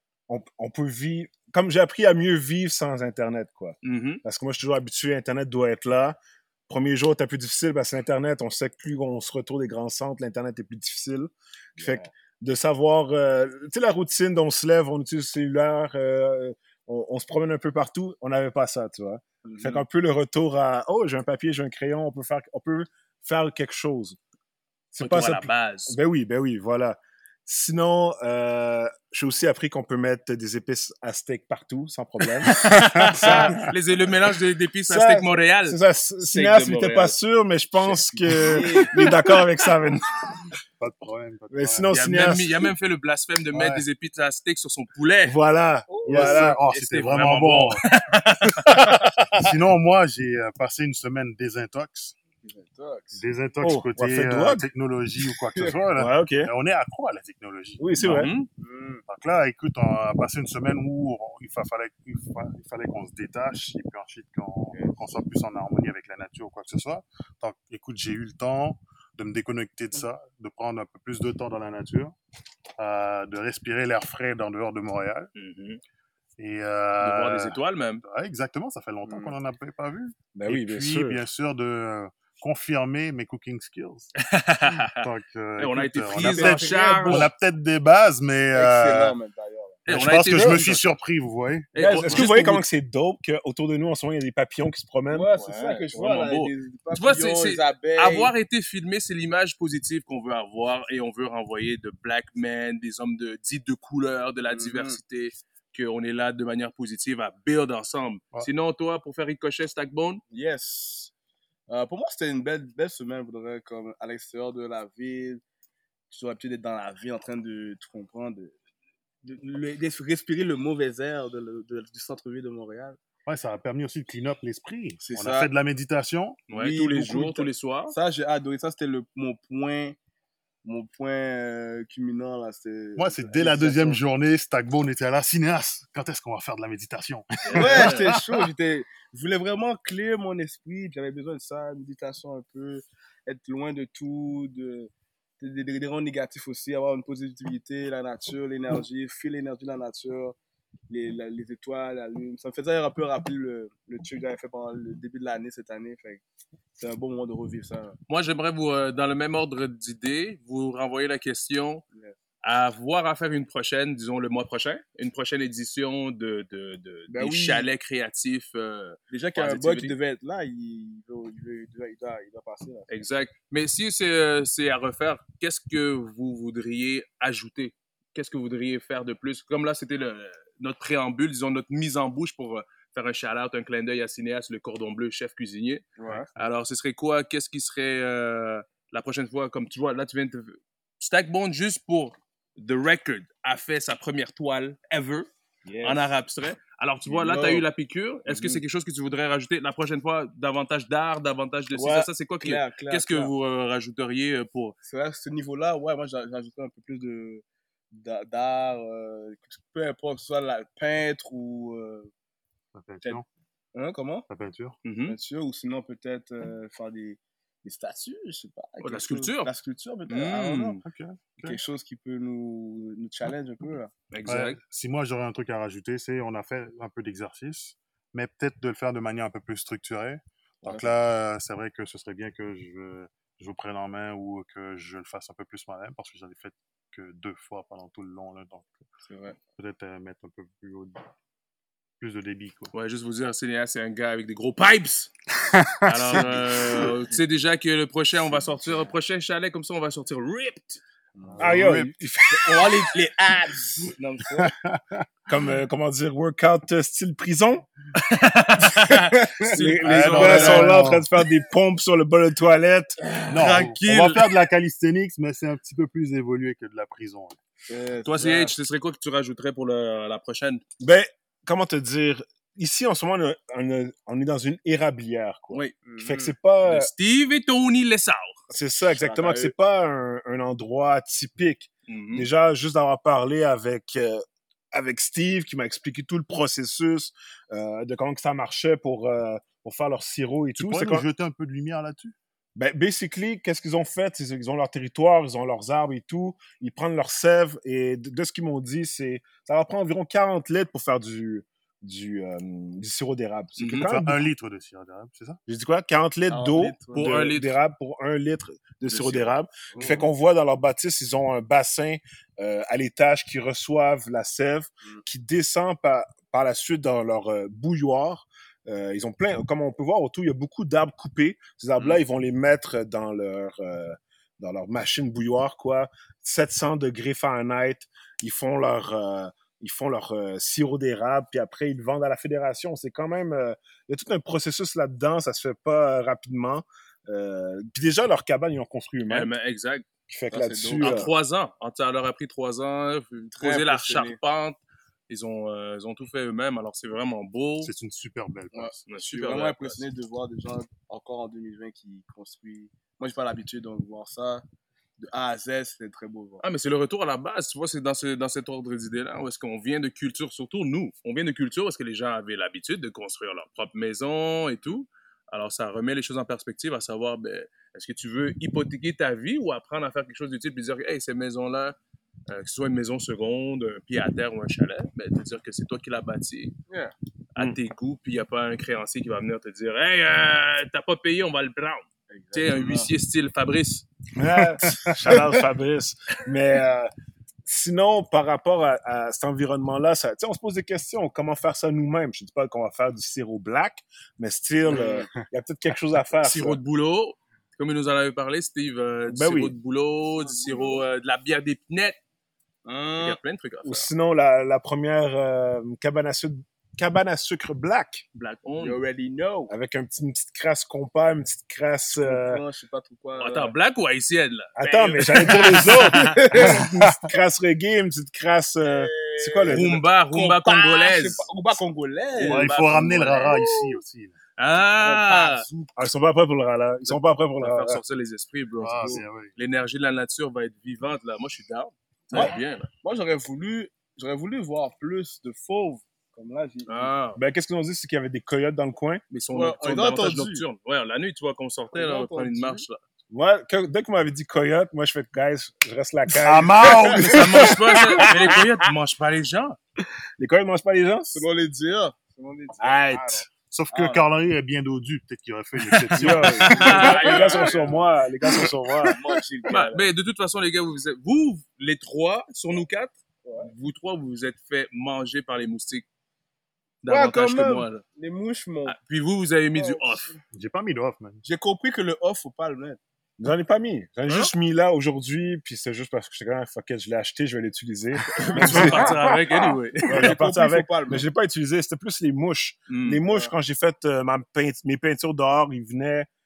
on, on peut vivre. Comme j'ai appris à mieux vivre sans Internet, quoi. Mhm. Parce que moi, je suis toujours habitué, Internet doit être là. Premier jour, t'as plus difficile parce que l'Internet, on sait que plus on se retourne des grands centres, l'Internet est plus difficile. Fait que de savoir, euh, tu sais, la routine dont on se lève, on utilise le cellulaire, euh, on, on se promène un peu partout, on n'avait pas ça, tu Mm-hmm. vois. Fait qu'un peu le retour à, oh, j'ai un papier, j'ai un crayon, on peut faire, on peut faire quelque chose. C'est Retour pas à ça. la base. Ben oui, ben oui, voilà. Sinon, euh, j'ai aussi appris qu'on peut mettre des épices à steak partout, sans problème. ça, Ça, les- le mélange des- d'épices à Ah. Ça, steak Montréal. c'est ça, Sinas, de il était Montréal. pas sûr, mais je pense qu'il est d'accord avec ça. Vin. Pas de problème. Pas de Mais problème. sinon, Il a, même, Sinas, mis- il a même fait le blasphème de mettre Ouais. des épices à steak sur son poulet. voilà, Yes, voilà. sir. Oh, Et c'était vraiment bon. sinon, moi, j'ai euh, passé une semaine désintox. Désintox Oh, on a côté fait de euh, drogue. technologie ou quoi que ce soit. là. Ouais, ok. Euh, On est accro à la technologie. Oui, c'est Mhm. vrai. Hmm. Donc là, écoute, on a passé une semaine où on- il, fa- fallait, il, fa- il fallait qu'on se détache et puis ensuite qu'on qu'on soit plus en harmonie avec la nature ou quoi que ce soit. Donc, écoute, j'ai eu le temps de me déconnecter de ça, de prendre un peu plus de temps dans la nature, euh, de respirer l'air frais dans dehors de Montréal. Mhm. Et, De euh, voir des étoiles Mm. même. ouais, exactement, ça fait longtemps qu'on n'en avait pas vu. Ben et oui, bien puis, sûr. de confirmer mes cooking skills. Donc, euh, Et Eh, on a écoute, été on pris en peut-être- charge. on a peut-être des bases, mais euh, même d'ailleurs. Et Eh, on je a pense été que je me pris- suis surpris, vous voyez. Et Guys, on- Est-ce que juste vous voyez pour comment que c'est dope qu'autour de nous, en ce moment, il y a des papillons qui se promènent? Ouais, c'est ça que je vois. vraiment Là, beau. des, des Tu vois, c'est- papillons, c'est- des abeilles. Avoir été filmé, c'est l'image positive qu'on veut avoir et on veut renvoyer de black men, des hommes de dits de couleur, de la Mhm. diversité, qu'on est là de manière positive à build ensemble. Ouais. Sinon, toi, pour faire ricochet Stackbone, Yes. Euh, pour moi, c'était une belle, belle semaine, vous direz, comme à l'extérieur de la ville. Tu sois habitué d'être dans la ville en train de, tu comprends, de, de, le- de respirer le mauvais air de, le- de- du centre-ville de Montréal. Ouais, ça a permis aussi de clean up l'esprit. C'est On ça. a fait de la méditation. ouais, Oui, tous les beaucoup jours, de- tous les soirs. Ça, j'ai adoré. Ça, c'était le- mon point mon point euh, culminant, là, c'est... Moi, c'est dès la deuxième journée, Stackbone était là, cinéaste, quand est-ce qu'on va faire de la méditation Ouais, j'étais chaud, j'étais... Je voulais vraiment clear mon esprit, puis j'avais besoin de ça, méditation un peu, être loin de tout, de... Des, des, des rangs négatifs aussi, avoir une positivité, la nature, l'énergie, fuir l'énergie de la nature, les, la- les étoiles, la lune. Ça me faisait un peu rappeler le, le truc que j'avais fait pendant le début de l'année cette année. Fait que c'est un bon moment de revivre ça. Moi, j'aimerais vous, euh, dans le même ordre d'idées, vous renvoyer la question à voir à faire une prochaine, disons le mois prochain, une prochaine édition de, de, de- Ben des oui. chalets créatifs. euh, Déjà qu'il y a un Positivity. bug qui devait être là, il, il doit, il doit- il doit- il doit- il doit passer. Là. exact. Mais si c'est euh, c'est à refaire, qu'est-ce que vous voudriez ajouter? Qu'est-ce que vous voudriez faire de plus? Comme là, c'était le- notre préambule, disons notre mise en bouche pour euh, faire un shout-out, un clin d'œil à Cinéas, le cordon bleu, chef cuisinier. Ouais. Alors, ce serait quoi? Qu'est-ce qui serait euh, la prochaine fois? Comme tu vois, là, tu viens de... Stackbone, juste pour The Record, a fait sa première toile ever en art abstrait. Alors, tu vois, là, tu as Yo. eu la piqûre. Est-ce que Mhm. c'est quelque chose que tu voudrais rajouter la prochaine fois? Davantage d'art, davantage de... ci, Ouais. Ça, ça, c'est quoi? qui- Clair, clair, Qu'est-ce que clair. vous euh, rajouteriez euh, pour... C'est vrai, à ce niveau-là, ouais, moi, j'a- j'ajouterais un peu plus de d'a- d'art, euh, peu importe, que ce soit la peintre ou... euh, La peinture, hein, comment la peinture. Mhm. Peinture, ou sinon peut-être euh, faire des, des statues, je sais pas. quelque Oh, la chose- sculpture. La sculpture, peut-être. I don't know. Mm. Ok. Quelque chose qui peut nous, nous challenge un peu, là. Mm-hmm. Ouais. Exact. Si moi j'aurais un truc à rajouter, c'est on a fait un peu d'exercice, mais peut-être de le faire de manière un peu plus structurée. Donc Ouais. là, euh, c'est vrai que ce serait bien que je, je vous prenne en main ou que je le fasse un peu plus moi-même parce que j'en ai fait que deux fois pendant tout le long. Là, donc C'est vrai. peut-être euh, mettre un peu plus, haut- plus de débit. Quoi. Ouais, juste vous dire, Cinéas, c'est un gars avec des gros pipes. Alors, euh, tu sais déjà que le prochain, on va sortir, le prochain chalet, comme ça, on va sortir ripped. Ah, yo, Rip. il fait On va les, les abs! Non, mais c'est vrai. comme, euh, comment dire, workout euh, style prison. Les, les Ah, non, gars non, sont non, là en non. train de faire des pompes sur le bol de toilette. Non, Tranquille. on va faire de la calisthenics, mais c'est un petit peu plus évolué que de la prison. là. Euh, Hmm. Toi, c'est vrai. CH, ce serait quoi que tu rajouterais pour le- la prochaine? Ben, comment te dire, ici, en ce moment, on, a- on a- on est dans une érablière, quoi. Oui. Mm. Fait que Mhm. c'est pas... euh, De Steve et Tony Lessard. C'est ça, exactement. que Scandaleux. C'est pas un, un endroit typique. Mhm. Déjà, juste d'avoir parlé avec, euh, avec Steve, qui m'a expliqué tout le processus euh, de comment que ça marchait pour, euh, pour faire leur sirop et Tu tout. pourrais C'est nous quand- jeter un peu de lumière là-dessus ben, basically, qu'est-ce qu'ils ont fait? C'est qu'ils ont leur territoire, ils ont leurs arbres et tout. Ils prennent leur sève et de, de ce qu'ils m'ont dit, c'est ça va prendre environ 40 litres pour faire du, du, euh, du sirop d'érable. C'est que Mhm. quand Faire même- un litre de sirop d'érable, c'est ça J'ai dit quoi? 40 litres Ah, d'eau litres, ouais. Pour de- un litre. d'érable pour un litre de sirop sirop. d'érable. Mmh. Qui fait Oh, qu'on voit dans leur bâtisse, ils ont un bassin euh, à l'étage qui reçoivent la sève, Mm. qui descend par, par la suite dans leur euh, bouilloire. Euh, ils ont plein, comme on peut voir autour, il y a beaucoup d'arbres coupés. Ces arbres-là, Mm. ils vont les mettre dans leur euh, dans leur machine bouilloire, quoi. 700 degrés Fahrenheit. Ils font leur euh, ils font leur euh, sirop d'érable, puis après ils le vendent à la fédération. C'est quand même, euh, il y a tout un processus là-dedans. Ça se fait pas euh, rapidement. Euh, puis déjà leur cabane, ils l'ont construit Ouais, eux-mêmes mais Ben, exact. Ah, qui fait que Ça, c'est là-dessus, dope. En euh, trois ans. En- Ça leur a pris trois ans. Très Poser la impressionné. charpente. Ils ont, euh, ils ont tout fait eux-mêmes. Alors, c'est vraiment beau. C'est une super belle Ouais. place. Ouais, Je suis super vraiment belle impressionné de voir des gens encore en 2020 qui construisent. Moi, j'ai pas l'habitude de voir ça. De A à Z, c'était très beau. de voir. Ah, mais c'est le retour à la base, tu vois, c'est dans, ce, dans cet ordre d'idées-là, où est-ce qu'on vient de culture, surtout nous, on vient de culture parce que les gens avaient l'habitude de construire leur propre maison et tout. Alors, ça remet les choses en perspective, à savoir, ben, est-ce que tu veux hypothéquer ta vie ou apprendre à faire quelque chose d'utile, puis dire, hey, ces maisons-là, euh, que ce soit une maison seconde, un pied à terre ou un chalet, ben, te dire que c'est toi qui l'as bâti Yeah. à Mm. tes goûts, puis il n'y a pas un créancier qui va venir te dire, hey, euh, t'as pas payé, on va le prendre. Tu sais, un Exactement. huissier style Fabrice. Chalal Fabrice. Mais euh, sinon, par rapport à, à cet environnement-là, ça, tu sais, on se pose des questions. Comment faire ça nous-mêmes? Je ne dis pas qu'on va faire du sirop black, mais still, euh, il y a peut-être quelque chose à faire. sirop de boulot. Comme il nous en avait parlé, Steve, euh, du Ben sirop oui. de boulot, du sirop euh, de la bière d'épinette. Il y a Hein? plein de trucs à ça. Ou faire. sinon, la, la première euh, cabane, à sucre, cabane à sucre black, Black on. hein? You already know. avec un petit, une petite crasse compas, une petite crasse... euh, Comprends, je sais pas trop quoi. Attends, black ou haïtienne, là? Attends, Ben, mais j'allais dire les autres! une petite crasse reggae, une petite crasse... euh, c'est quoi le... Rumba, rumba Compas, je sais congolaise. pas, Rumba congolaise. Ouais, il faut ramener le rara ici aussi. là. Ah! Ah, ils sont pas prêts pour le rala. Ils sont pas prêts pour On le va faire rala. sortir les esprits, bro. Ah, C'est beau. c'est vrai. L'énergie de la nature va être vivante, là. Moi, je suis down. Ça Ouais. va bien, là. Moi, j'aurais voulu, j'aurais voulu voir plus de fauves. Comme là, j'ai. Ah! Ben, qu'est-ce qu'ils ont dit? C'est qu'il y avait des coyotes dans le coin. Mais ils sont, Ouais, ils sont on a davantage entendu. nocturnes. Ouais, la nuit, tu vois, qu'on sortait, On a là, on va prendre une entendu. marche, là. Moi, que- dès qu'on m'avait dit coyote, moi, je fais, guys, je reste la caille. I'm out! ça mange pas, ça. Mais les coyotes ne mangent pas les gens. Ah. Les coyotes mangent pas les gens? Selon les dires. Selon les dires. Arrête. Sauf Ah, que ouais. Carl Henry est bien dodu. Peut-être qu'il aurait fait une exception. Yo, les Ah, gars- les gars sont sur moi. Les gars sont sur moi. Moi, j'ai le Bah, gars, là. mais de toute façon, les gars, vous, vous êtes- vous, les trois, sur nous quatre, vous trois, vous vous êtes fait manger par les moustiques davantage quand que même. moi. là. Les mouches m'ont. Ah, puis vous, vous avez mis du off. J'ai pas mis d'off, man. J'ai compris que le off, faut pas le mettre. J'en ai pas mis. J'en ai Hein? juste mis là aujourd'hui, puis c'est juste parce que j'étais quand même fuck it, je l'ai acheté, je vais l'utiliser. Mais tu vas partir avec, Ah. anyway. Ouais, je vais partir compris, faut avec. pas le Mais je l'ai pas utilisé. C'était plus les mouches. Hmm. Les mouches, Ah. Ouais. quand j'ai fait euh, ma peint- mes peintures dehors, ils venaient,